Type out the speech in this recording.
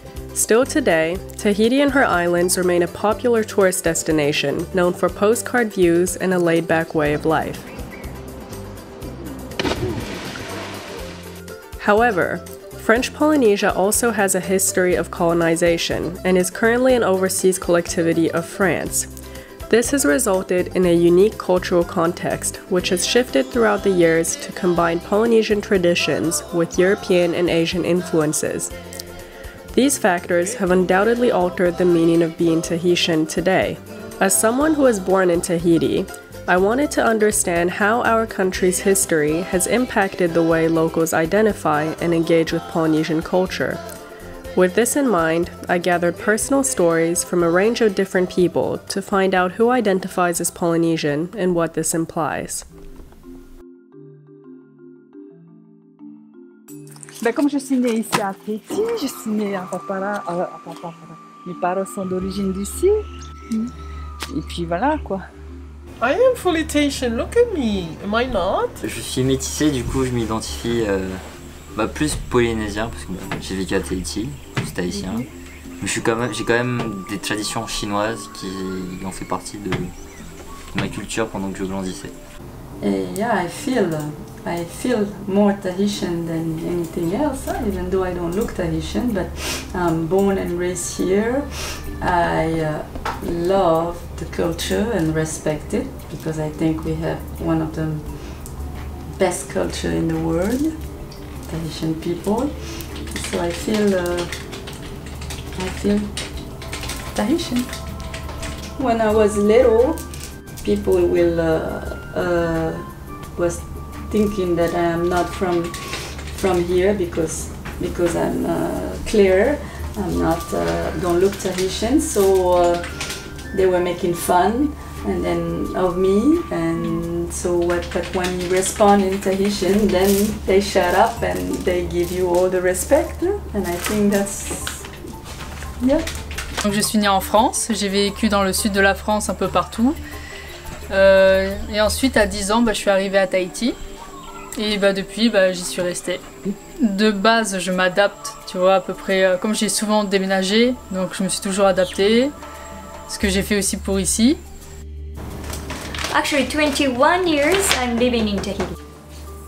Still today, Tahiti and her islands remain a popular tourist destination known for postcard views and a laid back way of life. However, French Polynesia also has a history of colonization and is currently an overseas collectivity of France. This has resulted in a unique cultural context, which has shifted throughout the years to combine Polynesian traditions with European and Asian influences. These factors have undoubtedly altered the meaning of being Tahitian today. As someone who was born in Tahiti, I wanted to understand how our country's history has impacted the way locals identify and engage with Polynesian culture. With this in mind, I gathered personal stories from a range of different people to find out who identifies as Polynesian and what this implies. Ben, comme je suis née ici à Tahiti, je suis née à Papara, à, à Papara. Mes parents sont d'origine d'ici. Et puis voilà quoi. I am fully Tahitian, look at me. Am I not? Je suis métissé, du coup je m'identifie euh, bah, plus polynésien parce que bah, j'ai vécu à Tahiti, tahitien. Mhm. Mais suis quand j'ai quand même des traditions chinoises qui ont fait partie de, ma culture pendant que je grandissais. Uh, yeah, I feel I feel more Tahitian than anything else, even though I don't look Tahitian. But I'm born and raised here. I uh, love the culture and respect it because I think we have one of the best culture in the world, Tahitian people. So I feel uh, I feel Tahitian. When I was little, people will uh, uh, was thinking that I am not from from here because because I'm uh, clear. I'm not uh, don't look Tahitian, so uh, they were making fun and then of me. And so what? But when you respond in Tahitian, then they shut up and they give you all the respect. And I think that's yeah. Donc je suis née en France, j'ai vécu dans le sud de la France un peu partout. Euh, et ensuite à 10 ans bah, je suis arrivée à Tahiti. Et bah, depuis bah, j'y suis restée. De base je m'adapte, tu vois, à peu près euh, comme j'ai souvent déménagé, donc je me suis toujours adaptée. Ce que j'ai fait aussi pour ici. Actually, 21 years I'm living in Tahiti.